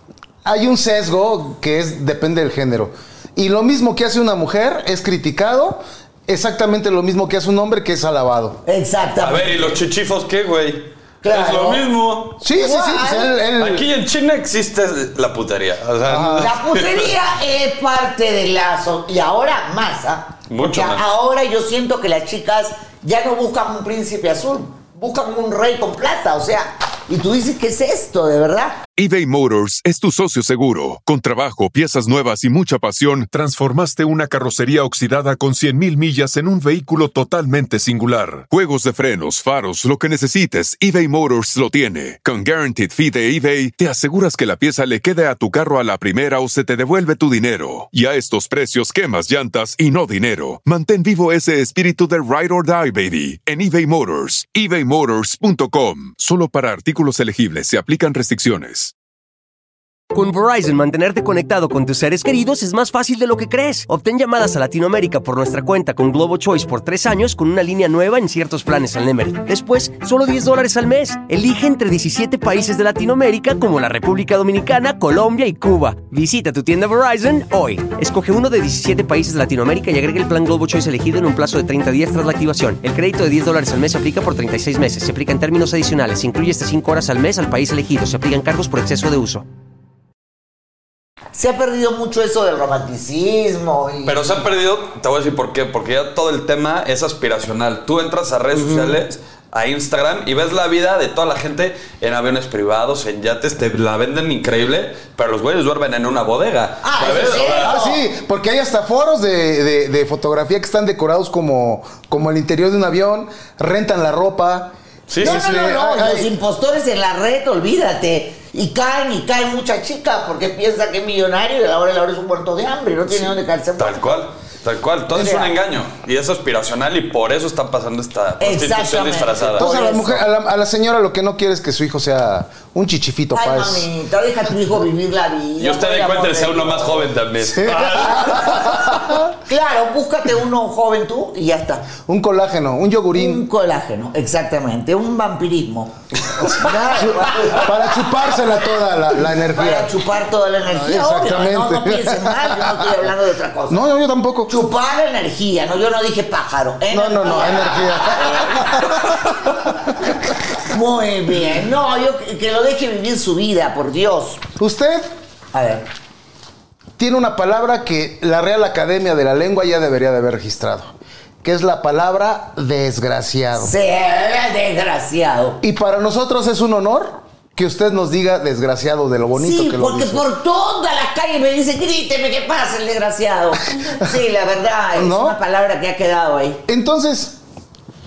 Hay un sesgo que es depende del género. Y lo mismo que hace una mujer es criticado, exactamente lo mismo que hace un hombre que es alabado. A Exactamente. ver, ¿y los chichifos qué, güey? Claro. Es lo mismo. Sí, sí, sí. pues él- él- Aquí en China existe la putería. O sea, Ajá. La putería es parte del lazo. Y ahora más, ¿ah? Mucho Porque más. Ahora yo siento que las chicas ya no buscan un príncipe azul, buscan un rey con plata. O sea, y tú dices, ¿qué es esto, de verdad? eBay Motors es tu socio seguro. Con trabajo, piezas nuevas y mucha pasión, transformaste una carrocería oxidada con 100.000 millas en un vehículo totalmente singular. Juegos de frenos, faros, lo que necesites, eBay Motors lo tiene. Con Guaranteed Fee de eBay, te aseguras que la pieza le quede a tu carro a la primera o se te devuelve tu dinero. Y a estos precios, quemas llantas y no dinero. Mantén vivo ese espíritu de Ride or Die, baby, en eBay Motors. ebaymotors.com. Solo para artículos elegibles se aplican restricciones. Con Verizon, mantenerte conectado con tus seres queridos es más fácil de lo que crees. Obtén llamadas a Latinoamérica por nuestra cuenta con Globo Choice por tres años con una línea nueva en ciertos planes al Nemer. Después, solo 10 dólares al mes. Elige entre 17 países de Latinoamérica como la República Dominicana, Colombia y Cuba. Visita tu tienda Verizon hoy. Escoge uno de 17 países de Latinoamérica y agrega el plan Globo Choice elegido en un plazo de 30 días tras la activación. El crédito de 10 dólares al mes se aplica por 36 meses. Se aplica en términos adicionales. Se incluye hasta 5 horas al mes al país elegido. Se aplican cargos por exceso de uso. Se ha perdido mucho eso del romanticismo. Y... Pero se han perdido, te voy a decir por qué, porque ya todo el tema es aspiracional. Tú entras a redes sociales, a Instagram, y ves la vida de toda la gente en aviones privados, en yates, te la venden increíble, pero los güeyes duermen en una bodega. Ah, ¿Sabes? eso sí. O sea, Ah, sí, porque hay hasta foros de, de- de fotografía que están decorados como, como el interior de un avión, rentan la ropa. Este, Sí, no, sí, no, sí. no, no, ay, Este, los ay. impostores en la red, olvídate. Y caen, y cae mucha chica porque piensa que es millonario y a la hora de la hora es un muerto de hambre y no tiene dónde calzar. Tal cual, tal cual. Todo es un Mira. engaño. Y es aspiracional y por eso está pasando esta prostitución Exactamente. disfrazada. Entonces a la, Por eso. mujer, a, la, a la señora lo que no quiere es que su hijo sea un chichifito Ay, páez. mamita, deja a tu hijo vivir la vida. Y usted por el encuéntrese a amor de uno más Dios. joven también. Sí. Claro, búscate uno joven tú y ya está. Un colágeno, un Un yogurín. colágeno, exactamente, un vampirismo. Claro, Para chupársela toda la, la Para energía. chupar toda la energía. obvio, Exactamente. no, no piensen mal, yo no estoy hablando de otra cosa. No, no, yo tampoco. Chupar energía, no, yo no dije pájaro. ¿eh? No, no, no, energía. Muy bien, no, yo que, que lo deje vivir su vida, por Dios. Usted A ver, tiene una palabra que la Real Academia de la Lengua ya debería de haber registrado, que es la palabra desgraciado. sea desgraciado. Y para nosotros es un honor que usted nos diga desgraciado de lo bonito Sí, que lo porque dice. por todas las calles me dicen, gríteme que pasa el desgraciado. Sí, la verdad, es ¿No? una palabra que ha quedado ahí. Entonces,